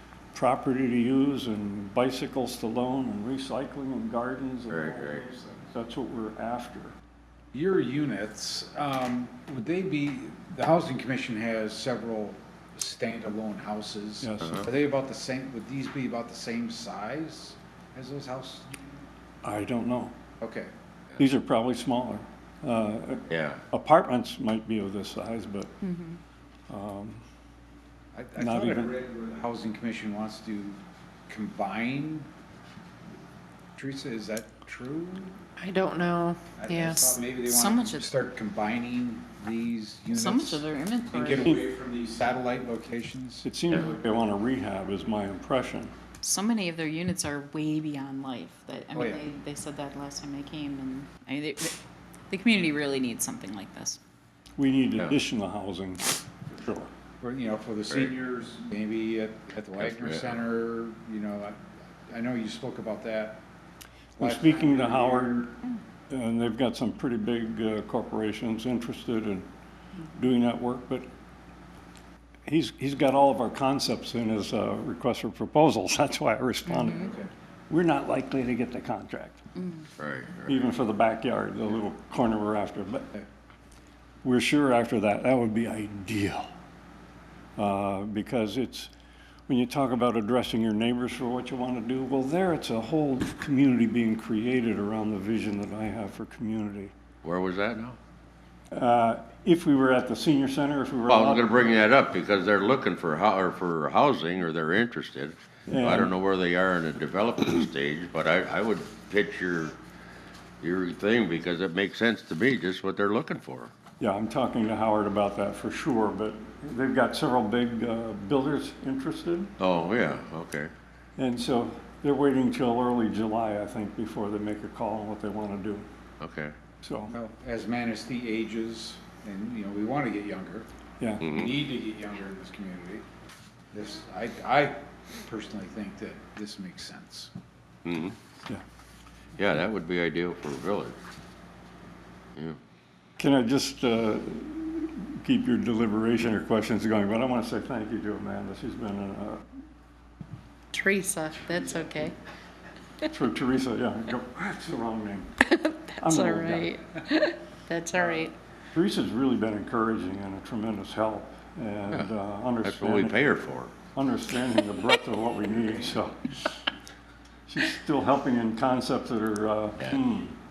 property to use and bicycles to loan and recycling and gardens and all Right, those right. things. That's what we're after. Your units, um, would they be, the Housing Commission has several standalone houses. Yes. Uh-huh. Are they about the same, would these be about the same size as those houses? I don't know. Okay, These are probably smaller. Uh, Yeah, Apartments might be of this size, but I, I Not thought I even- read where the Housing Commission wants to combine. Teresa, is that true? I don't know, I- I yes. thought Maybe they So want much to of- start combining these units. So much of their And get inventory, away from these satellite locations. it seems like they want to rehab is my impression. so many of their units are way beyond life that, I Oh, mean, yeah. they, they said that last time I came and, I mean, they- the community really needs something like this. We need Yeah. additional housing, for sure. for, you know, for the seniors, maybe at, at the Wagner Yeah. Center, you know, I, I know you spoke about that. I'm last speaking to time. Howard, and they've got some pretty big uh, corporations interested in doing that work, but he's, he's got all of our concepts in his uh, request for proposals. That's why I responded. Okay. We're not likely to get the contract, right, right. even for the backyard, the little corner we're after, but we're sure after that, that would be ideal. Uh, Because it's, when you talk about addressing your neighbors for what you want to do, well, there it's a whole community being created around the vision that I have for community. Where was that now? Uh, If we were at the senior center, if we were. Well, I'm allowed- gonna bring that up because they're looking for hou- or for housing or they're interested. I And- don't know where they are in the development stage, but I, I would pitch your, your thing because it makes sense to me, just what they're looking for. Yeah, I'm talking to Howard about that for sure, but they've got several big uh, builders interested. Oh, yeah, okay. And so they're waiting till early July, I think, before they make a call on what they want to do. Okay, So, Well, as Manistee ages, and, you know, we want to get younger, yeah. we Mm-hmm. need to get younger in this community. This, I, I personally think that this makes sense. yeah. yeah, that would be ideal for a village. Yeah, Can I just uh, keep your deliberation or questions going, but I want to say thank you to Amanda. She's been, uh, Teresa, that's okay. Oh, for Teresa, yeah, go- that's the wrong name. That's I'm all an old guy. right. That's all right. Teresa's really been encouraging and a tremendous help and uh, that's what we understanding, pay her for. understanding the breadth of what we need, so. She's still helping in concepts that are, uh, Yeah. hmm,